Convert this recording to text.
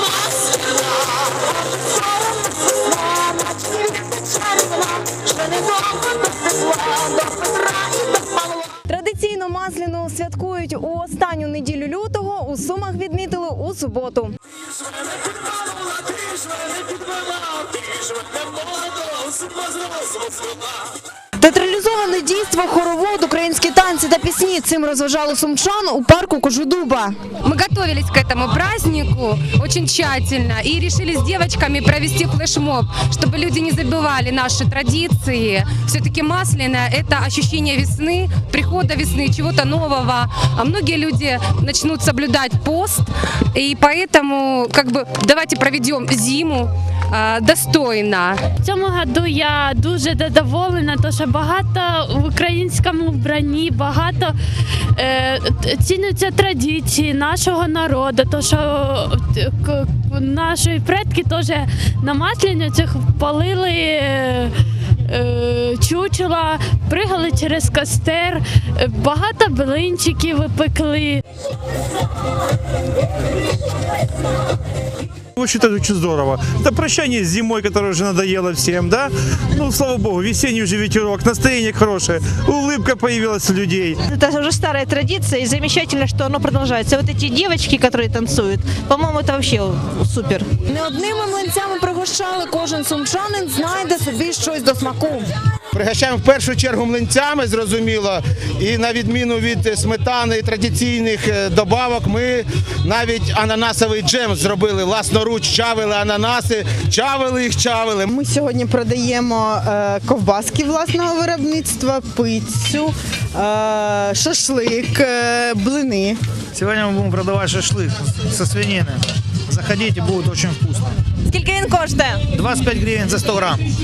Традиційно масляну святкують у останню неділю лютого. У сумах відмітили у суботу підбивав, ти ж от не молодо, все позросла слова. Театралізоване дійство, хоровод, українські танці та пісні цим розважали сумчан у парку Кожедуба. Мы готовились к этому празднику очень тщательно и решили с девочками провести флешмоб, чтобы люди не забывали наши традиции. Все-таки масляное – это ощущение весны, прихода весны, чего-то нового. А многие люди начнут соблюдать пост, и поэтому как бы давайте проведем зиму, э, достойно. В цьому году я дуже задоволена, тому що багато в українському вбранні, багато е, цінуються традиції нашого народу, то що е, наші предки теж на масляницях палили. Е, е, Чучела, пригали через костер, е, багато блинчиків випекли. Ну, Я считаю, очень здорово. Это прощание с зимой, которое уже надоело всем, да? Ну, слава богу, весенний уже ветерок, настроение хорошее, улыбка появилась у людей. Это уже старая традиция, и замечательно, что оно продолжается. Вот эти девочки, которые танцуют, по-моему, это вообще супер. Не одними млинцями пригощали, кожен сумчанин знайде собі щось до смаку. Пригощаємо в першу чергу млинцями, зрозуміло, і на відміну від е, сметани і традиційних е, добавок, ми навіть ананасовий джем зробили власноруч, чавили ананаси, чавили їх, чавили. Ми сьогодні продаємо е, ковбаски власного виробництва, пиццю, шашлик, блини. Сьогодні ми будемо продавати шашлик зі свинини. Заходіть, буде дуже вкусно. Скільки він коштує? 25 гривень за 100 грам.